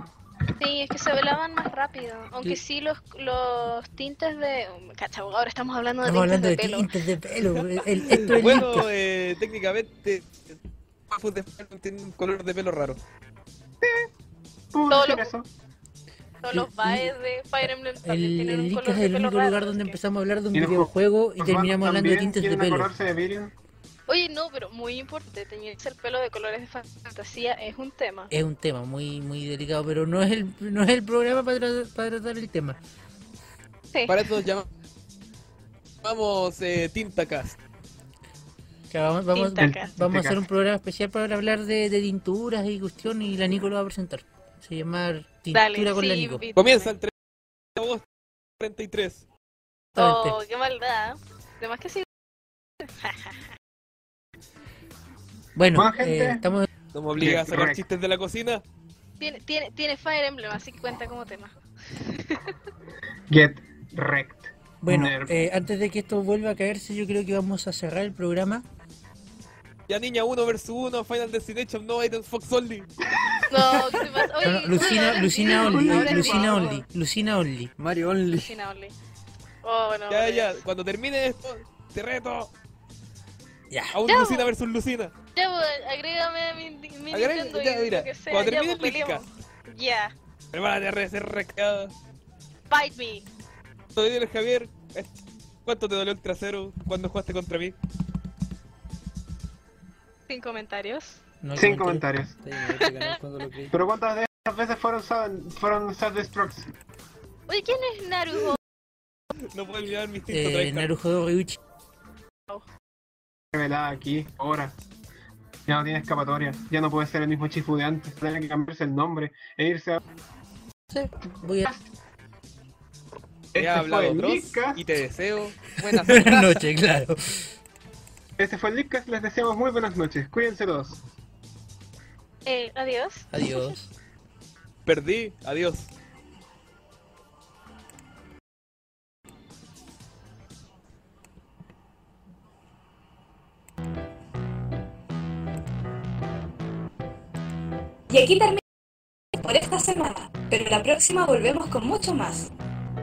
Sí, es que se velaban más rápido. Aunque Sí. sí, los, los tintes de. Cacha, ahora estamos hablando de Estamos tintes hablando de de pelo. tintes de pelo. el- el- esto es Bueno, líquido. eh, técnicamente, Mafus de Spider-Man tiene un color de pelo raro. ¿Puedo Todo decir lo- eso? Todos los baes de Fire Emblem también El, tienen el un Lick color es de el pelo único raro, lugar así donde que- empezamos a hablar de un Y los videojuego y Los terminamos vatos hablando de también tintes de tienen pelo. acordarse de vidrio. Oye, no, pero muy importante, teñirse el pelo de colores de fantasía es un tema. Es un tema muy muy delicado, pero no es el, no es el programa para, tra- para tratar el tema. Sí. Para eso llamamos. Vamos, eh, Tintacast. O sea, vamos, vamos, Tinta acá. vamos a Tinta hacer acá. un programa especial para hablar de, de tinturas y cuestión y la Nico lo va a presentar. Se llama Tintura Dale, con la sí, Nico. vi- Comienza el 3 de agosto 33. Oh, qué maldad. Además que sí. Bueno, Bueno, gente. eh, estamos No me obliga a Sí, sacar correcto. chistes de la cocina. Tiene, tiene, tiene Fire Emblem, así que cuenta como tema. Get wrecked. bueno, Nerd. eh, antes de que esto vuelva a caerse, yo creo que vamos a cerrar el programa. Ya niña 1 vs 1, Final Destination, no Iron Fox Only. No, ¿qué te pasa? Oye, No, no, Lucina, ahora Lucina sí, Only, ahora sí. Lucina Only, Lucina Only. Mario Only. Lucina Only. Oh, bueno. Ya, bueno. ya, cuando termine esto, te reto Ya. a un Ya, Lucina versus Lucina. Ya, pues, agrégame a mi, mi Agrega- Nintendo ya, y mira, lo que sea. cuando ya, termine pues, el peleemos. Ya. Hermana, de ser recreada. Bite me. Soy el Javier. ¿Cuánto te dolió el trasero cuando jugaste contra mí? Sin comentarios. No hay Sin comentario. comentarios. Cuando lo creí. Pero cuántas de esas veces fueron sal- fueron self-destructs. Oye, ¿quién es Naruto? No puedo olvidar mi instinto Eh, tryhard. Naruto Ryuichi. Revelada aquí, ahora. Ya no tiene escapatoria. Ya no puede ser el mismo Chifu de antes. Tiene que cambiarse el nombre e irse a. Sí, voy a... Te Este ha fue hablado el Dross Leadcast. y te deseo buenas noches. Buenas noches, claro. Este fue el Leadcast. Les deseamos muy buenas noches. Cuídense todos. Eh, adiós. Adiós. Perdí, adiós. Y aquí termina por esta semana, pero la próxima volvemos con mucho más.